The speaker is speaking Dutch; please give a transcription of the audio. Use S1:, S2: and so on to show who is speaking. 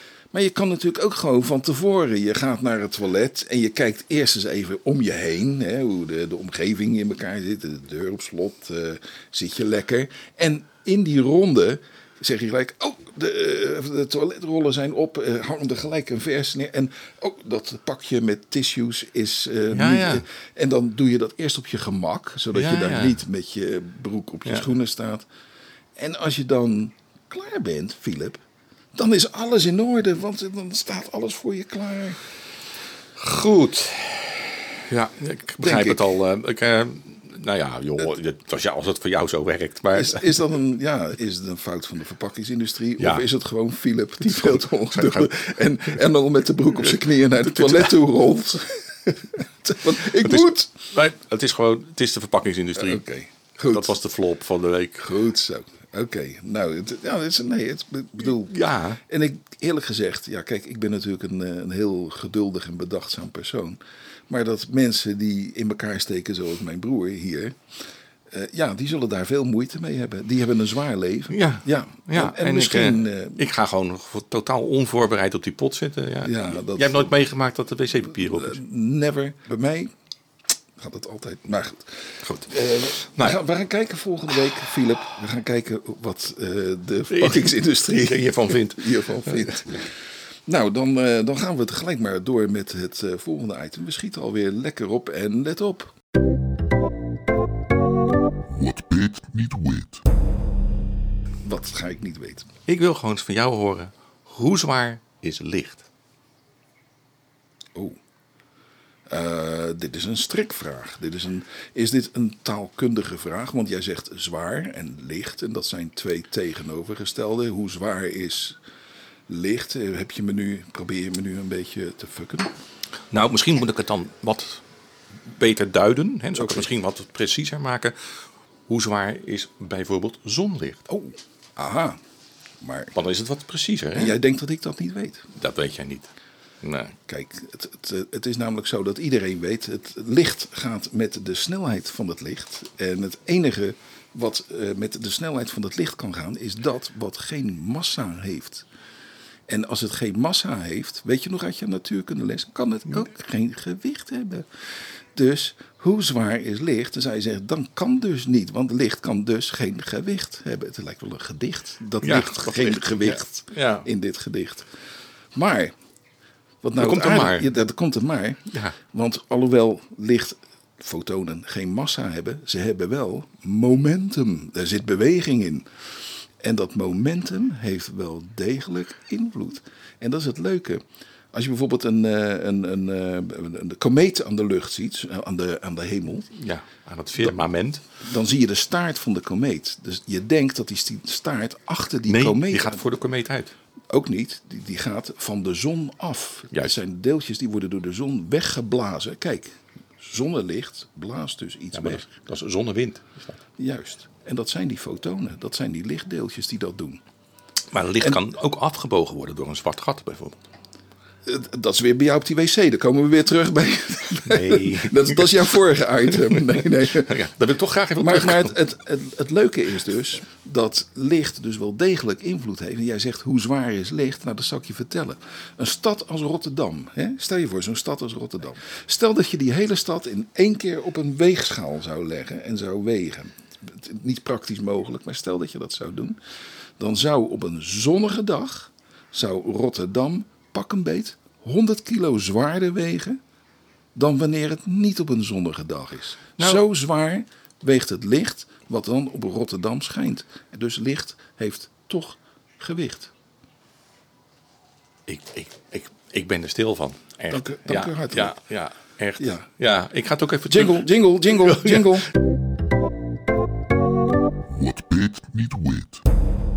S1: Maar je kan natuurlijk ook gewoon van tevoren. Je gaat naar het toilet en je kijkt eerst eens even om je heen. Hè, hoe de, de omgeving in elkaar zit. De deur op slot. eh, zit je lekker. En in die ronde zeg je gelijk... Oh, de, eh, de toiletrollen zijn op. eh, hang er gelijk een vers neer. En oh, dat pakje met tissues is eh,
S2: Ja,
S1: niet...
S2: ja.
S1: eh, en dan doe je dat eerst op je gemak. Zodat
S2: Ja,
S1: je daar
S2: ja.
S1: niet met je broek op je
S2: Ja.
S1: schoenen staat. En als je dan klaar bent, Philip, dan is alles in orde, want dan staat alles voor je klaar.
S2: Goed. Ja, ik begrijp
S1: ik.
S2: het al. eh, Ik, eh, nou ja, joh, dit- als, ja, als het voor jou zo werkt. Maar
S1: Is, is, dat een, ja, is het een fout van de verpakkingsindustrie?
S2: Ja.
S1: Of is het gewoon Philip die veel te ongeduldig en, en dan met de broek op zijn knieën naar het toilet toe rolt? Want ik
S2: is-
S1: moet!
S2: Nee, het is gewoon, het is de verpakkingsindustrie.
S1: Oké, goed.
S2: Dat was de flop van de week.
S1: Goed zo. Oké, nou, het, ja, het is, nee, het, ik bedoel...
S2: Ja.
S1: En ik, eerlijk gezegd, ja, kijk, ik ben natuurlijk een, eh, een heel geduldig en bedachtzaam persoon. Maar dat mensen die in elkaar steken, zoals mijn broer hier... eh, ja, die zullen daar veel moeite mee hebben. Die hebben een zwaar leven.
S2: Ja,
S1: ja.
S2: Ja,
S1: en, en misschien...
S2: Ik, eh,
S1: eh,
S2: ik ga gewoon voor- totaal onvoorbereid op die pot zitten. Ja.
S1: Ja, dat- Eh,
S2: Jij hebt nooit meegemaakt dat de wc-papier op is.
S1: never. Bij mij gaat het altijd. Maar goed.
S2: Goed.
S1: Eh,
S2: Nou
S1: we,
S2: ja.
S1: gaan, we gaan kijken volgende week, Philip. We gaan kijken wat eh, de verpakkingsindustrie
S2: hiervan vindt.
S1: hiervan vindt. Nou, dan, eh, dan gaan we het gelijk maar door met het eh, volgende item. We schieten alweer lekker op en let op.
S3: Wat Pit niet weet.
S1: Wat ga ik niet weten.
S2: Ik wil gewoon eens van jou horen. Hoe zwaar is licht?
S1: Oh. Eh, dit is een strikvraag. Dit is, een, is dit een taalkundige vraag? Want jij zegt zwaar en licht. En dat zijn twee tegenovergestelde. Hoe zwaar is licht? Eh, Heb je me nu, probeer je me nu een beetje te fucken?
S2: Nou, misschien moet ik het dan wat beter duiden. Hè? Zou ik
S1: Oké.
S2: het misschien wat preciezer maken. Hoe zwaar is bijvoorbeeld zonlicht?
S1: Oh, aha. Maar
S2: Want dan is het wat preciezer. Hè?
S1: en jij denkt dat ik dat niet weet.
S2: Dat weet jij niet. Nee.
S1: Kijk, het, het, eh, het is namelijk zo dat iedereen weet: het licht gaat met de snelheid van het licht. En het enige wat eh, met de snelheid van het licht kan gaan, is dat wat geen massa heeft. En als het geen massa heeft, weet je nog uit je natuurkundeles, kan het ook geen gewicht hebben. Dus hoe zwaar is licht? En zij zegt, dan kan dus niet, want licht kan dus geen gewicht hebben. Het lijkt wel een gedicht. Dat
S2: Ja,
S1: licht
S2: dat
S1: geen
S2: licht,
S1: gewicht
S2: ja. Ja.
S1: in dit gedicht. Maar wat nou
S2: Er komt
S1: het
S2: een
S1: aardige-
S2: maar.
S1: Ja, dat komt een maar.
S2: Ja.
S1: Want alhoewel licht fotonen geen massa hebben, ze hebben wel momentum. Er zit beweging in. En dat momentum heeft wel degelijk invloed. En dat is het leuke. Als je bijvoorbeeld een, eh, een, een, eh, een, een komeet aan de lucht ziet, eh, aan de, aan de hemel,
S2: Ja, aan het firmament.
S1: dan zie je de staart van de komeet. Dus je denkt dat die sti- staart achter die
S2: Nee,
S1: komeet
S2: die gaat voor de komeet uit.
S1: ook niet. Die, die gaat van de zon af. Dat
S2: Juist.
S1: zijn deeltjes die worden door de zon weggeblazen. Kijk, zonnelicht blaast dus iets
S2: Ja, maar dat,
S1: weg.
S2: is, dat is zonnewind.
S1: Juist. En dat zijn die fotonen. Dat zijn die lichtdeeltjes die dat doen.
S2: Maar licht kan ook afgebogen worden door een zwart gat bijvoorbeeld.
S1: Eh, Dat is weer bij jou op die wc. Dan komen we weer terug bij.
S2: Nee.
S1: dat, dat is jouw vorige item. Nee, nee.
S2: Ja, daar wil ik toch graag even op
S1: Maar, maar
S2: terugkomen.
S1: het, het, het, het leuke is dus dat licht dus wel degelijk invloed heeft. En jij zegt hoe zwaar is licht? Nou, dat zal ik je vertellen. Een stad als Rotterdam. Hè? Stel je voor, zo'n stad als Rotterdam. Stel dat je die hele stad in één keer op een weegschaal zou leggen en zou wegen. Het- Niet praktisch mogelijk, maar stel dat je dat zou doen. Dan zou op een zonnige dag zou Rotterdam pak een beet 100 kilo zwaarder wegen dan wanneer het niet op een zonnige dag is.
S2: Nou-
S1: Zo zwaar weegt het licht wat dan op Rotterdam schijnt. En Dus licht heeft toch gewicht.
S2: Ik, ik, ik, ik ben er stil van. Echt.
S1: Dank u- dank
S2: ja,
S1: u
S2: ja,
S1: hartelijk.
S2: ja, echt.
S1: Ja.
S2: Ja. ik ga het ook even
S1: Jingle,
S2: terug-
S1: jingle, jingle, jingle.
S3: What Pit niet weet.